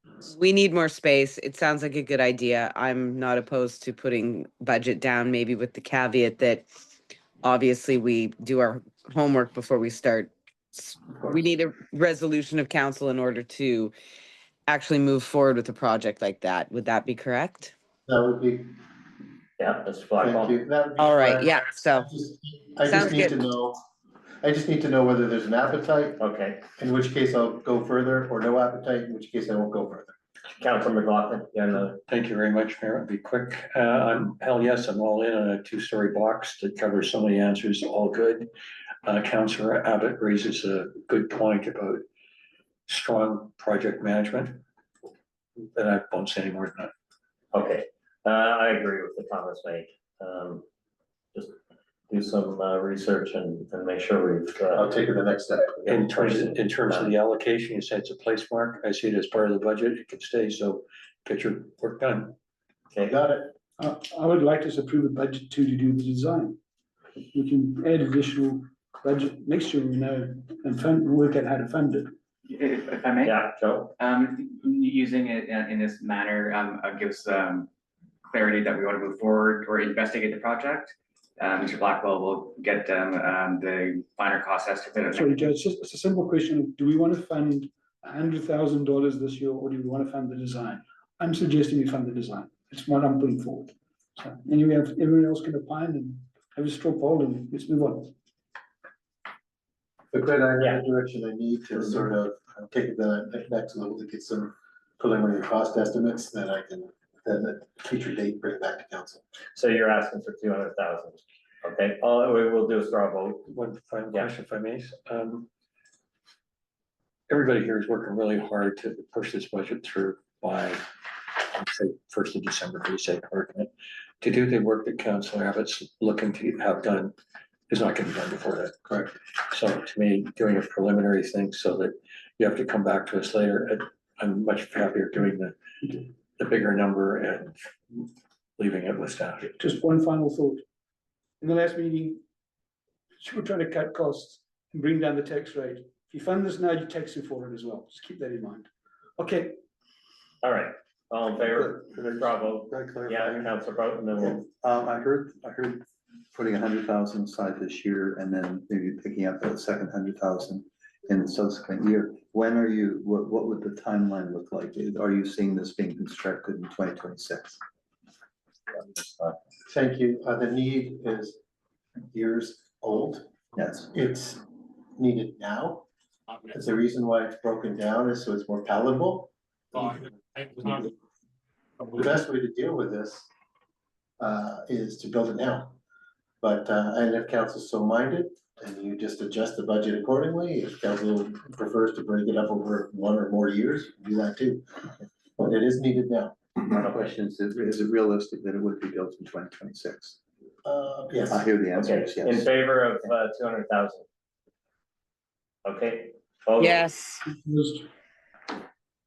We need more space. It sounds like a good idea. I'm not opposed to putting budget down, maybe with the caveat that obviously we do our homework before we start. S- We need a resolution of council in order to actually move forward with a project like that. Would that be correct? That would be, Yeah, that's spot thank on. you. That would be All right, fine. yeah, I so, just- I Sounds just need to good. know, I just need to know whether there's an appetite, Okay, in which case I'll go further, or no appetite, in which case I won't go further. Council McLaughlin, you have another. Thank you very much, Mayor. I'll be quick. Uh, I'm, hell yes, I'm all in on a two-story box that covers so many answers, all good. Uh, Counselor Abbott raises a good point about strong project management. That I won't say any more than Okay, uh, I agree with the comments made. Um, just do some, uh, research and, and make sure we've, I'll uh. take it the next step. that. In terms, in terms of the allocation, you said it's a place mark. I see it as part of the budget. It can stay, so get your work done. Okay, Got it? I, I would like us to approve a budget too to do the design. We can add additional budget next year, you know, and fund, work out how to fund it. If, if I may, yeah, Joe, um, using it in in this manner, um, uh, gives, um, clarity that we want to move forward or investigate the project. Uh, Mr. Blackwell will get, um, um, the finer cost estimate. Sorry, Joe, it's just, it's a simple question. of Do we want to fund a hundred thousand dollars this year or do we want to fund the design? I'm suggesting we fund the design. It's what I'm putting forward. So anyway, if everyone else can opine and have a straw poll and let's move on. But then I Yeah. have the direction I need to sort of uh, take it the ne- next level to get some preliminary cost estimates that I can, then at a future date, bring back to council. so you're asking for two hundred thousand. Okay, all we will do is throw a vote. One final Yeah. question, if I may. Um, Everybody here is working really hard to push this budget through by, I'd say, first of December, for the sake of argument. To do the work that Council Abbott's looking to have done is not gonna be done before that. Correct. So to me, doing a preliminary thing so that you have to come back to us later, uh, I'm much happier doing the, the bigger number and leaving it with staff. Just one final thought. In the last meeting, you were trying to cut costs and bring down the tax rate. If you fund this now, you're taxing for it as well. Just keep that in mind. Okay, All right, all in favor, throw a vote. Can I Yeah, clarify? Council Broughton, then we'll, Um, I heard, I heard putting a hundred thousand aside this year and then maybe picking up the second hundred thousand in the subsequent year. When are you, what, what would the timeline look like? Are you seeing this being constructed in twenty twenty-six? Thank you. Uh, the need is years old. Yes, It's needed now. That's the reason why it's broken down is so it's more palatable. The best way to deal with this uh, is to build it now. But, uh, and if council's so minded, and you just adjust the budget accordingly, if council prefers to break it up over one or more years, do that too. But it is needed now. my question is, is it realistic that it would be built in twenty twenty-six? Uh, yes, I hear the answer okay, is in yes. favor of, uh, two hundred thousand. Okay. vote. yes, just